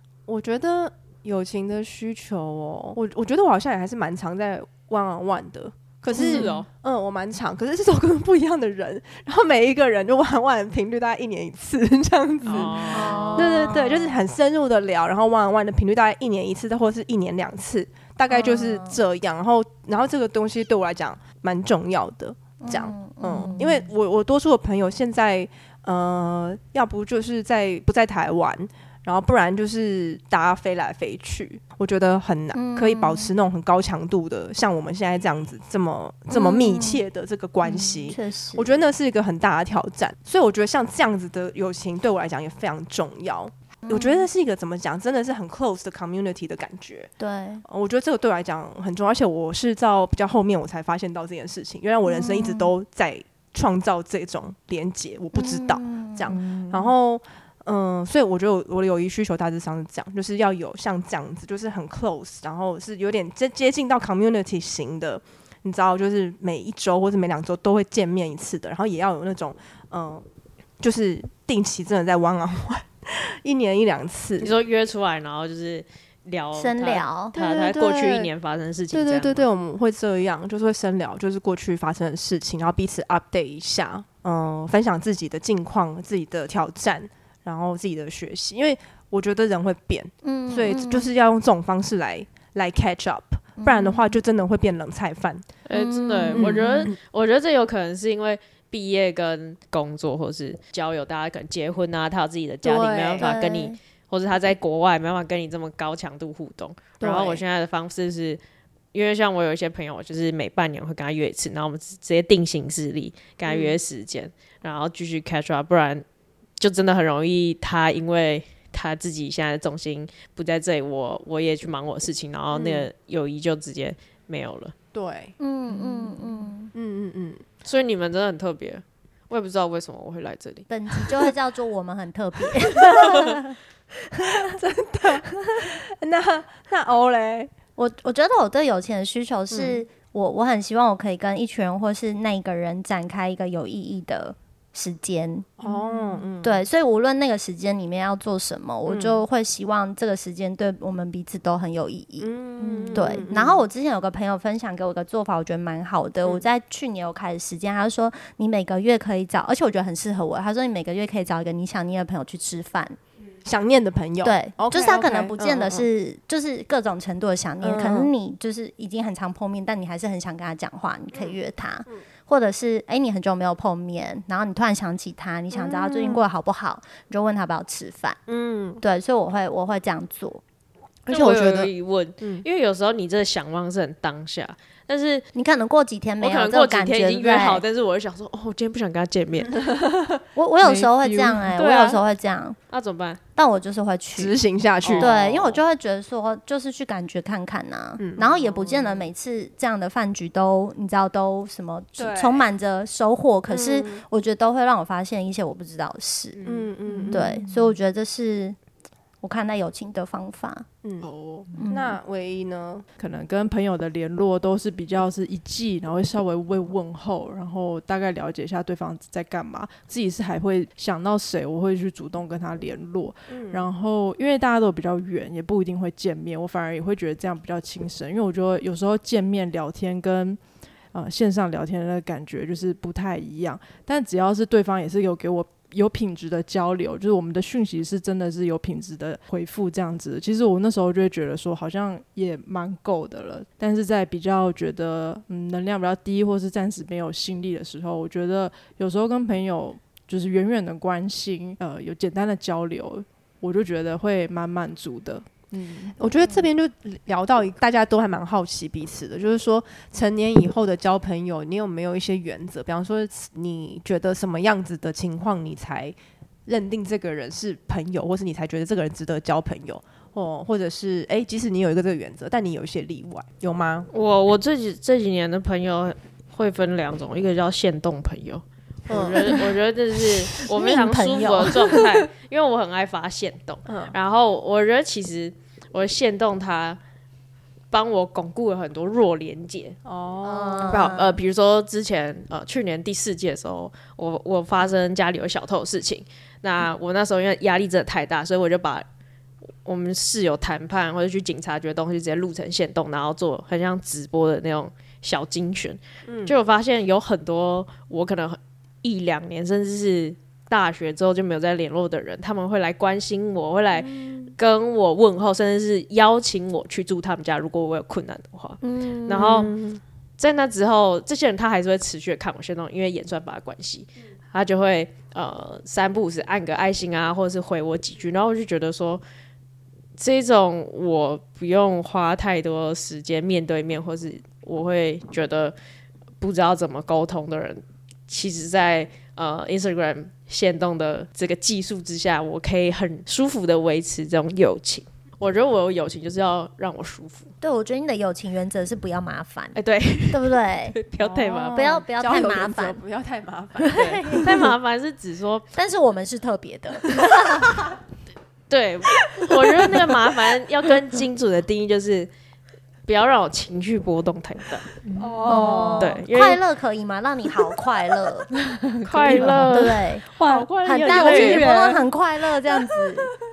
我觉得友情的需求哦，我我觉得我好像也还是蛮常在 one on one 的，可是是哦，嗯，我蛮常，可是是我跟不一样的人， 然后每一个人就 one on one 的频率大概一年一次 这样嗯子。哦对对对，就是很深入的聊，然后 one on one 的频率大概一年一次，或者是一年两次，大概就是这样。然后，然后这个东西对我来讲蛮重要的，这样。哦嗯，因为我我多数的朋友现在，呃，要不就是在不在台湾，然后不然就是大家飞来飞去，我觉得很难可以嗯保持那种很高强度的，像我们现在这样子这么这么密切的这个关系。嗯确实，我觉得那是一个很大的挑战，所以我觉得像这样子的友情对我来讲也非常重要。嗯我觉得那是一个怎么讲，真的是很 close 的 community 的感觉。对，呃我觉得这个对我来讲很重要，而且我是到比较后面我才发现到这件事情，原来我人生一直都在创造这种连接，我不知道。这样然后，嗯、所以我觉得我我的友谊需求大致上是这样，就是要有像这样子，就是很 close，然后是有点接接近到 community 型的，你知道，就是每一周或者每两周都会见面一次的，然后也要有那种，嗯、就是定期真的在 one on one，一年一两次你，说约出来，然后就是聊深哦他聊，他对对他过去一对年发生的事情对对这样吗，对对，我们会这样，就是会深聊，就是过去发生的事情，然后彼此 update 一下，嗯、分享自己的近况、自己的挑战，然后自己的学习，因为我觉得人会变，嗯，所以嗯就，是要用这种方式来来 catch up，不然的话就真的会变冷菜饭。哎、真的欸、嗯我觉得，我觉得这有可能是因为毕业跟工作，或是交友，大家可能结婚啊，他有自己的家庭，对没办法跟你对，或者他在国外没办法跟你这么高强度互动。对然后我现在的方式是，因为像我有一些朋友，我就是每半年会跟他约一次，然后我们直接定行事历，跟他约时间，然后继续 catch up，不然就真的很容易他因为。他自己现在的重心不在这里，我我也去忙我的事情，然后那个友谊就直接没有了。对，嗯嗯嗯，嗯嗯嗯，所以你们真的很特别，我也不知道为什么我会来这里。本集就会叫做我们很特别，那 那欧嘞，我我觉得我对有钱的需求是、嗯我我很希望我可以跟一群人或是那一个人展开一个有意义的时间，哦，嗯，对，所以无论那个时间里面要做什么，我就会希望这个时间对我们彼此都很有意义。嗯对，然后我之前有个朋友分享给我一个做法，我觉得蛮好的。嗯我在去年有开始实践，他说你每个月可以找，而且我觉得很适合我。他说你每个月可以找一个你想念的朋友去吃饭，想念的朋友，对 OK，就是他可 OK，能不见嗯得是、就是各种程度的想念，嗯可能你就是已经很常碰面，但你还是很想跟他讲话，你嗯可以约他，或者是哎、诶你很久没有碰面，然后你突然想起他，你想知道他最嗯近过得好不好，你就问他要不要吃饭，嗯，对，所以我会我会这样做。而但且我觉有一个得疑问，嗯因为有时候你这个想望是很当下，但是你可能过几天没我有可能这过种几感天觉，已经约对不好，对但是我就想说，哦，我今天不想跟他见面，我我有时候会这样哎、 feel 我对啊有时候会这样，那怎么办？但我就是会去执行下去，哦对，因为我就会觉得说，就是去感觉看看呐、嗯然后也不见得每次这样的饭局都，你知道都什么对充满着收获，可是我觉得都会让我发现一些我不知道的事，嗯，嗯嗯，对，所以我觉得这是我看待友情的方法。嗯，哦，嗯那唯一呢？可能跟朋友的联络都是比较是一季，然后会稍微会问候，然后大概了解一下对方在干嘛。自己是还会想到谁，我会去主动跟他联络。然后因为大家都比较远，也不一定会见面，我反而也会觉得这样比较轻省，因为我觉得有时候见面聊天跟呃线上聊天的那个感觉就是不太一样。但只要是对方也是有给我有品质的交流，就是我们的讯息是真的是有品质的回复这样子。其实我那时候就会觉得说，好像也蛮够的了。但是在比较觉得嗯能量比较低，或是暂时没有心力的时候，我觉得有时候跟朋友就是远远的关心，呃，有简单的交流，我就觉得会蛮满足的。嗯，我觉得这边就聊到一大家都还蛮好奇彼此的，就是说成年以后的交朋友，你有没有一些原则？比方说，你觉得什么样子的情况你才认定这个人是朋友，或是你才觉得这个人值得交朋友？哦，或者是诶，即使你有一个这个原则，但你有一些例外，有吗？我我这几这几年的朋友会分两种，一个叫限动朋友。我觉得，我觉得这是我非常舒服的状态，因为我很爱发现动。然后我觉得其实我的限动它帮我巩固了很多弱连接，哦不好，呃，比如说之前呃，去年第四届的时候，我我发生家里有小偷的事情，那我那时候因为压力真的太大，所以我就把我们室友谈判或者去警察局的东西直接录成线动，然后做很像直播的那种小精选，就我发现有很多我可能一两年甚至是。大学之后就没有再联络的人，他们会来关心我，会来跟我问候，甚至是邀请我去住他们家，如果我有困难的话。嗯然后在那之后，这些人他还是会持续的看我行动，因为演算法的关系，他就会呃三不五时按个爱心啊，或者是回我几句，然后我就觉得说，这种我不用花太多时间面对面，或是我会觉得不知道怎么沟通的人，其实在呃 Instagram 限动的这个技术之下，我可以很舒服的维持这种友情。我觉得我有友情就是要让我舒服，对，我觉得你的友情原则是不要麻 烦哎、，对， 对不对？不要太麻烦。哦不要不要嗯交太友麻原则烦，不要太麻烦。对，太麻烦是指说，但是我们是特别的，对我觉得那个麻烦要跟金主的定义就是，不要让我情绪波动太大。哦对因为快 乐可以吗？让你好快乐，快对不乐，对？哇，快乐很有大，我点觉得远活动很快乐这样子。